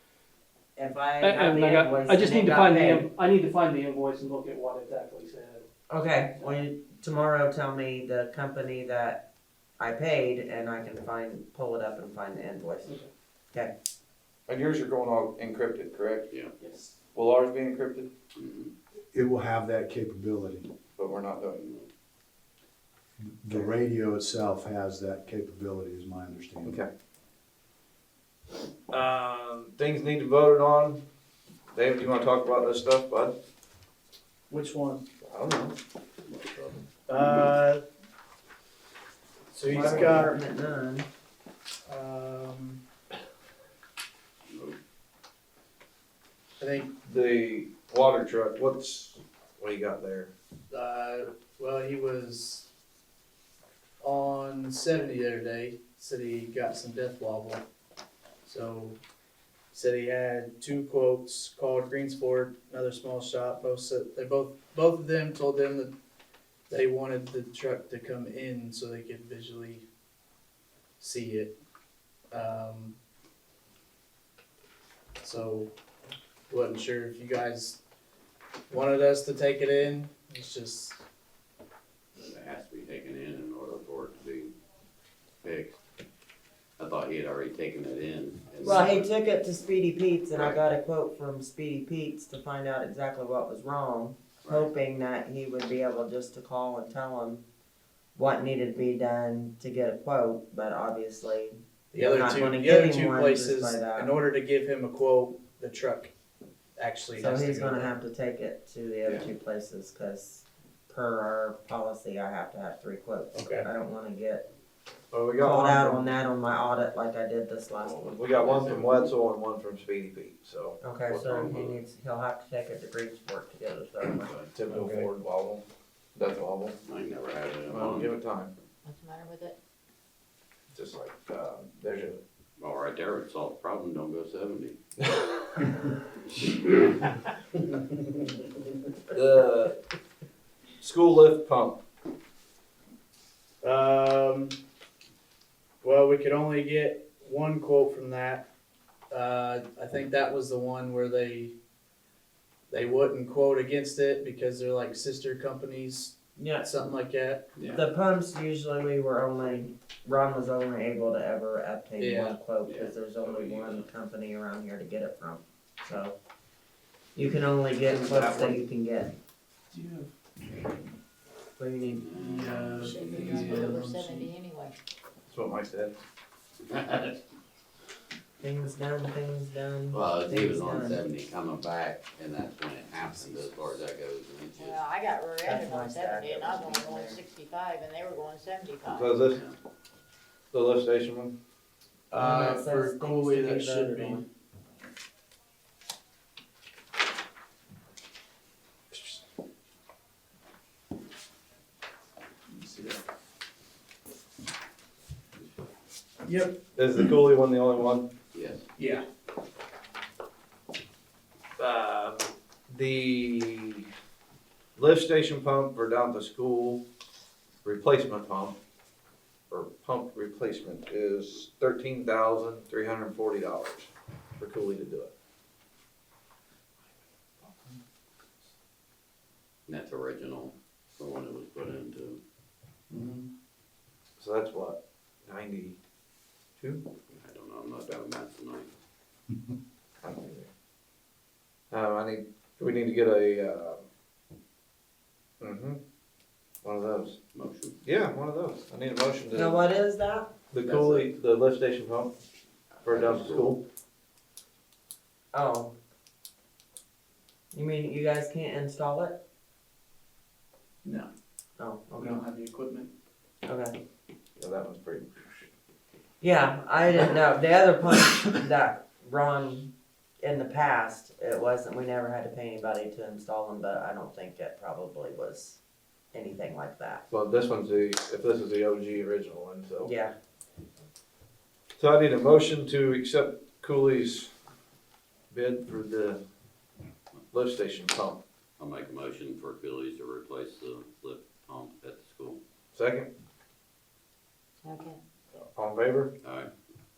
If I Uh, and have the I, got- invoice, I just and need it to got find paid. the the I need to find the invoice and look at what exactly said. Okay, well, you- tomorrow tell me the company that I paid and I can find, pull it up and find the invoice. And yours are going all encrypted, correct? Yes. Will ours be encrypted? It will have that capability. But we're not doing The radio itself has that capability, is my it. understanding. Okay. Um, things need to be voted on. David, you wanna talk about this stuff, bud? Which one? I don't know. Uh, so he's got, Department none. um, I think, The water truck, what's, what you got there? uh, well, he was on seventy the other day, said he got some death wobble. So, said he had two quotes, called Greensport, another small shop, both said, they both, both of them told them that they wanted the truck to come in so they could visually see it. Um, so, wasn't sure if you guys wanted us to take it in, it's just, It has to be taken in in order for it to be fixed. I thought he had already taken it in. and- Well, he took it to Speedy Pete's and I Right. got a quote from Speedy Pete's to find out exactly what was wrong, hoping that he would be able just to call and tell him what needed to be done to get a quote, but obviously, The other Not two, gonna the give other him two one just places, by that. in order to give him a quote, the truck actually so has to he's go. gonna have to take it to the other two places, cause per our policy, I have to have three quotes. Okay. I don't wanna get Well, we got called out one on that on my audit like I did this last one. from, we got one from Wetzel and one from Speedy Pete, so. Okay, What's so wrong he with it? needs, he'll have to take it to Greensport to get it done. Typical Okay. Ford wobble, that's wobble. I ain't never had it in Well, give one. it time, What's the matter with it? just like, uh, there's a Well, right there, it solved the problem, don't go seventy. The school lift pump, Um, well, we could only get one quote from that. Uh, I think that was the one where they, they wouldn't quote against it because they're like sister companies, Yes. something like that. Yeah. The pumps usually we were only, Ron was only able to ever obtain Yeah. one quote, Yeah. cause there's only one company around here to get it from, so. You can only get quotes that you can get, what do you need? Yeah. Should be on over seventy anyway. that's what Mike said. Things done, things done. Well, he was on things done. seventy coming back, and that's when it happened, as far as that goes, and it Well, just. I got That's rear-ended on nice to seventy have and I was everything only going there. sixty-five and they were going seventy-five. So this, the lift station one, Uh, That says for things Cooley, to be that should voted be. on. Yep. is the coolie one the only one? Yes, Yeah. Uh, the lift station pump for down the school replacement pump, or pump replacement is thirteen thousand three hundred and forty dollars for coolie to do it. and that's original, the one that was put into. So that's what, ninety-two? I don't know, I'm not down that tonight. I don't either. Um, I need, we need to get a, uh, mm-hmm, one of those. Motion, Yeah, one of those. I need a motion Now, to, what is that? the coolie, the lift station pump for down the school. Oh. You mean you guys can't install it? No. Oh, We okay, don't have the equipment. okay. Yeah, that one's pretty. Yeah, I didn't know. The other pump that Ron, in the past, it wasn't, we never had to pay anybody to install them, but I don't think it probably was anything like that. Well, this one's the, if this is the OG original one, so. Yeah, So I need a motion to accept Cooley's bid for the lift station pump. I'll make a motion for Cooley's to replace the lift pump at the school. Second, Okay. all in favor? uh, All right,